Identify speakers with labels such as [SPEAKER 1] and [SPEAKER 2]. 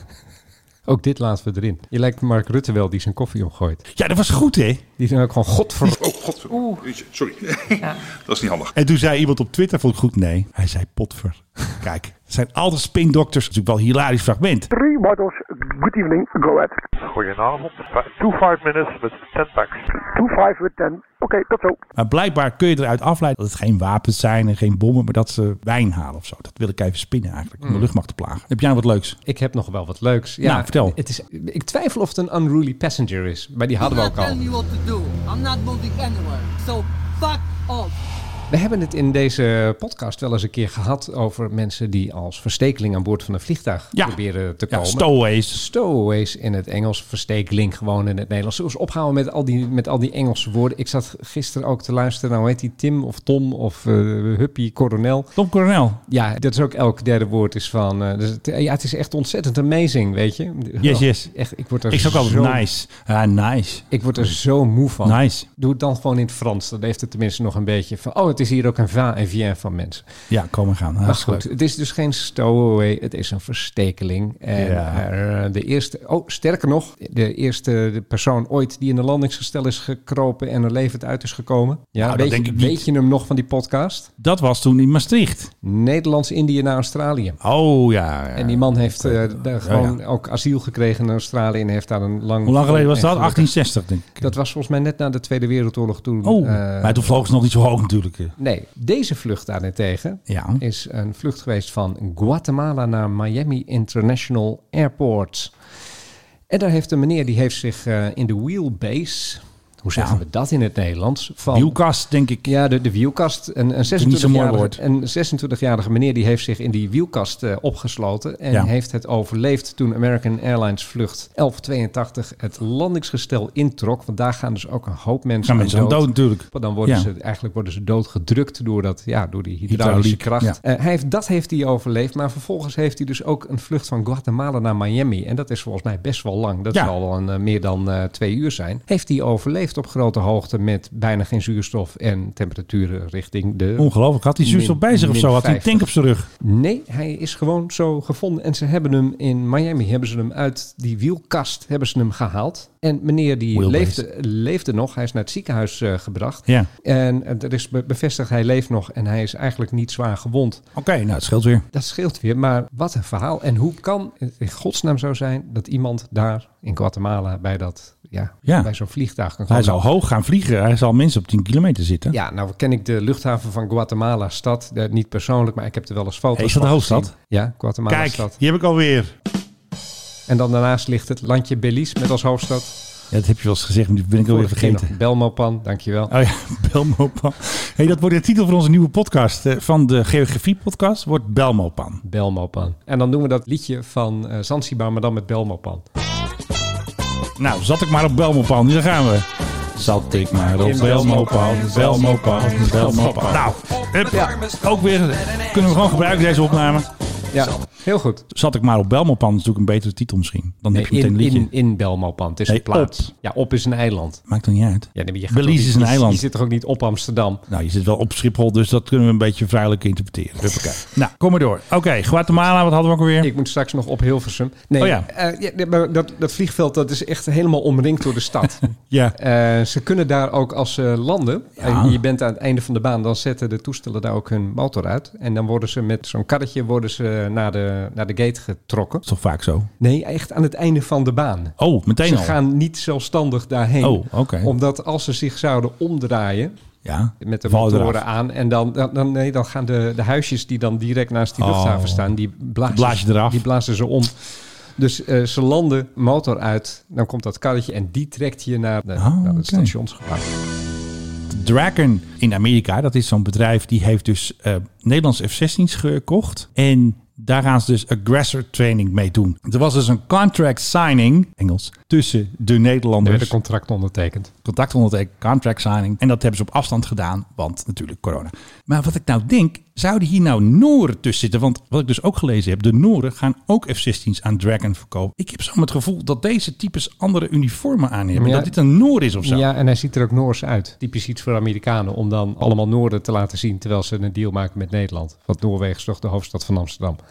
[SPEAKER 1] Ook dit laten we erin. Je lijkt Mark Rutte wel die zijn koffie omgooit.
[SPEAKER 2] Ja, dat was goed, hè?
[SPEAKER 1] Die zijn ook gewoon godver...
[SPEAKER 3] Oh, god. Sorry. Dat is niet handig.
[SPEAKER 2] En toen zei iemand op Twitter, vond ik goed, nee. Hij zei potver. Kijk, het zijn altijd spindokters. Dat is natuurlijk wel een hilarisch fragment.
[SPEAKER 4] Three models, good evening, go ahead.
[SPEAKER 5] Goedenavond. Two five minutes with ten packs.
[SPEAKER 4] Two five with ten. Oké, tot zo.
[SPEAKER 2] Maar blijkbaar kun je eruit afleiden dat het geen wapens zijn en geen bommen, maar dat ze wijn halen of zo. Dat wil ik even spinnen eigenlijk, om de
[SPEAKER 1] Hmm.
[SPEAKER 2] luchtmacht te plagen. Heb jij wat leuks?
[SPEAKER 1] Ik heb nog wel wat leuks. Ja,
[SPEAKER 2] Nou, vertel.
[SPEAKER 1] Het is, ik twijfel of het een unruly passenger is. Maar die hadden we
[SPEAKER 6] not
[SPEAKER 1] ook al.
[SPEAKER 6] telling me what to do. I'm not moving anywhere. So fuck off.
[SPEAKER 1] We hebben het in deze podcast wel eens een keer gehad over mensen die als verstekeling aan boord van een vliegtuig proberen te
[SPEAKER 2] Ja,
[SPEAKER 1] komen.
[SPEAKER 2] stowaways.
[SPEAKER 1] Stowaways in het Engels, verstekeling gewoon in het Nederlands. Zullen we eens ophouden met al, die, met al die Engelse woorden? Ik zat gisteren ook te luisteren, nou heet die Tim of Tom of eh Huppie Coronel.
[SPEAKER 2] Tom Coronel.
[SPEAKER 1] Ja, dat is ook elk derde woord is van... eh, dus het, ja, het is echt ontzettend amazing, weet je?
[SPEAKER 2] Yes,
[SPEAKER 1] Oh,
[SPEAKER 2] yes.
[SPEAKER 1] Echt, ik word er
[SPEAKER 2] Ik zeg ook altijd
[SPEAKER 1] zo- Oh.
[SPEAKER 2] nice. Ja, nice.
[SPEAKER 1] Ik word er zo moe van.
[SPEAKER 2] Nice.
[SPEAKER 1] Doe het dan gewoon in het Frans. Dan heeft het tenminste nog een beetje van... Oh, het is hier ook een va en vien van mensen.
[SPEAKER 2] Ja, komen gaan.
[SPEAKER 1] maar
[SPEAKER 2] Hartstikke
[SPEAKER 1] goed, het is dus geen stowaway. Het is een verstekeling. En
[SPEAKER 2] Ja.
[SPEAKER 1] eh, de eerste... Oh, sterker nog. De eerste persoon ooit die in een landingsgestel is gekropen... en er levend uit is gekomen. Ja,
[SPEAKER 2] Nou, dat
[SPEAKER 1] weet, je-
[SPEAKER 2] denk ik niet.
[SPEAKER 1] weet je hem nog van die podcast?
[SPEAKER 2] Dat was toen in Maastricht.
[SPEAKER 1] Nederlands-Indië naar Australië.
[SPEAKER 2] Oh ja.
[SPEAKER 1] En die man heeft eh, daar gewoon ook asiel gekregen in Australië... en heeft daar een lang...
[SPEAKER 2] Hoe lang geleden was
[SPEAKER 1] en
[SPEAKER 2] dat?
[SPEAKER 1] gelukkig-
[SPEAKER 2] 1860 denk ik.
[SPEAKER 1] Dat was volgens mij net na de Tweede Wereldoorlog toen.
[SPEAKER 2] Oh,
[SPEAKER 1] eh, Oh.
[SPEAKER 2] maar toen vlogen ze nog niet zo hoog natuurlijk.
[SPEAKER 1] Nee, deze vlucht daarentegen
[SPEAKER 2] Ja.
[SPEAKER 1] is een vlucht geweest van Guatemala naar Miami International Airport. En daar heeft een meneer, die heeft zich eh, in de wheelbase... Hoe zeggen we dat in het Nederlands? Van,
[SPEAKER 2] Wielkast, denk ik.
[SPEAKER 1] Ja, de, de wielkast. Een, een,
[SPEAKER 2] is niet zo'n mooi
[SPEAKER 1] 26-jarige, een 26-jarige meneer die heeft zich in die wielkast eh, opgesloten. En
[SPEAKER 2] Ja.
[SPEAKER 1] heeft het overleefd toen American Airlines vlucht 1182 het landingsgestel introk. Want daar gaan dus ook een hoop mensen
[SPEAKER 2] Gaan mensen aan dood natuurlijk.
[SPEAKER 1] want dan worden
[SPEAKER 2] Ja.
[SPEAKER 1] ze, eigenlijk worden ze doodgedrukt door, dat, ja, door die hydraulische
[SPEAKER 2] Hydrauliek,
[SPEAKER 1] kracht.
[SPEAKER 2] ja.
[SPEAKER 1] Eh, hij heeft, dat heeft hij overleefd. Maar vervolgens heeft hij dus ook een vlucht van Guatemala naar Miami. En dat is volgens mij best wel lang. Dat
[SPEAKER 2] Ja.
[SPEAKER 1] zal wel een, eh, meer dan eh, twee uur zijn. Heeft hij overleefd op grote hoogte met bijna geen zuurstof en temperaturen richting de...
[SPEAKER 2] Ongelooflijk. Had hij zuurstof
[SPEAKER 1] min-
[SPEAKER 2] bij zich of
[SPEAKER 1] min
[SPEAKER 2] zo? Had hij een
[SPEAKER 1] 50.
[SPEAKER 2] tank op zijn rug?
[SPEAKER 1] Nee, hij is gewoon zo gevonden. En ze hebben hem in Miami, hebben ze hem uit die wielkast, hebben ze hem gehaald. En meneer die
[SPEAKER 2] Wheelbase.
[SPEAKER 1] leefde, leefde nog. Hij is naar het ziekenhuis eh, gebracht.
[SPEAKER 2] Ja.
[SPEAKER 1] En eh, er is be- bevestigd, hij leeft nog en hij is eigenlijk niet zwaar gewond.
[SPEAKER 2] Oké, nou het scheelt weer.
[SPEAKER 1] Dat scheelt weer, maar wat een verhaal. En hoe kan het in godsnaam zo zijn dat iemand daar in Guatemala bij, dat, ja,
[SPEAKER 2] Ja.
[SPEAKER 1] bij zo'n vliegtuig kan
[SPEAKER 2] Hij
[SPEAKER 1] komen?
[SPEAKER 2] zal hoog gaan vliegen. Hij zal mensen op 10 kilometer zitten.
[SPEAKER 1] Ja, nou ken ik de luchthaven van Guatemala stad. eh, niet persoonlijk, maar ik heb er wel eens foto's
[SPEAKER 2] Hey, is dat de
[SPEAKER 1] van
[SPEAKER 2] hoofdstad?
[SPEAKER 1] gezien. Ja, Guatemala
[SPEAKER 2] Kijk,
[SPEAKER 1] stad.
[SPEAKER 2] die heb ik alweer.
[SPEAKER 1] En dan daarnaast ligt het landje Belize met als hoofdstad.
[SPEAKER 2] Ja, dat heb je wel eens gezegd, maar die ben ik alweer
[SPEAKER 1] Vorige keer
[SPEAKER 2] vergeten.
[SPEAKER 1] nog Belmopan, dankjewel.
[SPEAKER 2] Oh ja, Belmopan. hey, dat wordt de titel van onze nieuwe podcast. eh, Van de geografie-podcast wordt Belmopan.
[SPEAKER 1] Belmopan. En dan doen we dat liedje van eh Zanzibar, maar dan met Belmopan.
[SPEAKER 2] Nou, zat ik maar op Belmopan. Hier gaan we. Zat ik maar op Belmopan, Belmopan, Belmopan. Nou, hup, ook weer, kunnen we gewoon gebruiken deze opname.
[SPEAKER 1] Ja, heel goed.
[SPEAKER 2] Zat ik maar op Belmopan, is natuurlijk een betere titel misschien. Dan heb je
[SPEAKER 1] Nee,
[SPEAKER 2] meteen
[SPEAKER 1] in,
[SPEAKER 2] een liedje.
[SPEAKER 1] in, in Belmopan. Het is
[SPEAKER 2] Nee,
[SPEAKER 1] een plaats. Ja, op is een eiland.
[SPEAKER 2] Maakt toch niet uit?
[SPEAKER 1] Ja, nee, maar je gaat
[SPEAKER 2] Belize
[SPEAKER 1] toch niet-
[SPEAKER 2] is een
[SPEAKER 1] je-
[SPEAKER 2] eiland.
[SPEAKER 1] Je zit toch ook niet op Amsterdam?
[SPEAKER 2] Nou, je zit wel op Schiphol, dus dat kunnen we een beetje vrijelijk interpreteren. Huppakee. nou, kom maar door. Oké, Guatemala, wat hadden we ook alweer?
[SPEAKER 1] Ik moet straks nog op Hilversum. Nee,
[SPEAKER 2] Oh ja.
[SPEAKER 1] eh, ja, nee, maar dat, dat vliegveld dat is echt helemaal omringd door de stad.
[SPEAKER 2] Ja.
[SPEAKER 1] Eh, ze kunnen daar ook als ze landen, en je bent aan het einde van de baan, dan zetten de toestellen daar ook hun motor uit. En dan worden ze met zo'n karretje worden ze naar, de, naar de gate getrokken.
[SPEAKER 2] Dat is toch vaak zo?
[SPEAKER 1] Nee, echt aan het einde van de baan.
[SPEAKER 2] Oh, meteen
[SPEAKER 1] ze
[SPEAKER 2] al.
[SPEAKER 1] gaan niet zelfstandig daarheen.
[SPEAKER 2] Oh, oké.
[SPEAKER 1] Omdat als ze zich zouden omdraaien
[SPEAKER 2] Ja,
[SPEAKER 1] met de
[SPEAKER 2] vallen
[SPEAKER 1] motoren
[SPEAKER 2] eraf.
[SPEAKER 1] aan... en dan, dan, dan- nee, dan gaan de, de huisjes die dan direct naast die
[SPEAKER 2] Oh.
[SPEAKER 1] luchthaven staan... die blazen,
[SPEAKER 2] Blaas je eraf.
[SPEAKER 1] die blazen ze om. Dus eh, ze landen, motor uit, dan komt dat karretje... en die trekt je naar,
[SPEAKER 2] Oh,
[SPEAKER 1] de, naar het stationsgebouw.
[SPEAKER 2] Draken in Amerika, dat is zo'n bedrijf, die heeft dus eh, Nederlands F-16's gekocht. En daar gaan ze dus aggressor training mee doen. Er was dus een contract signing, Engels, tussen de
[SPEAKER 1] Er
[SPEAKER 2] Nederlanders.
[SPEAKER 1] werd een contract ondertekend.
[SPEAKER 2] Contact ondertekend, contract signing. En dat hebben ze op afstand gedaan, want natuurlijk corona. Maar wat ik nou denk, zouden hier nou Nooren tussen zitten? Want wat ik dus ook gelezen heb, de Nooren gaan ook F-16's aan Dragon verkopen. Ik heb zo het gevoel dat deze types andere uniformen aan hebben.
[SPEAKER 1] Ja.
[SPEAKER 2] Dat dit een Noor is of zo.
[SPEAKER 1] Ja, en hij ziet er ook Noors uit. Typisch iets voor Amerikanen om dan allemaal Noorden te laten zien... terwijl ze een deal maken met Nederland. Want Noorwegen is toch de hoofdstad van Amsterdam.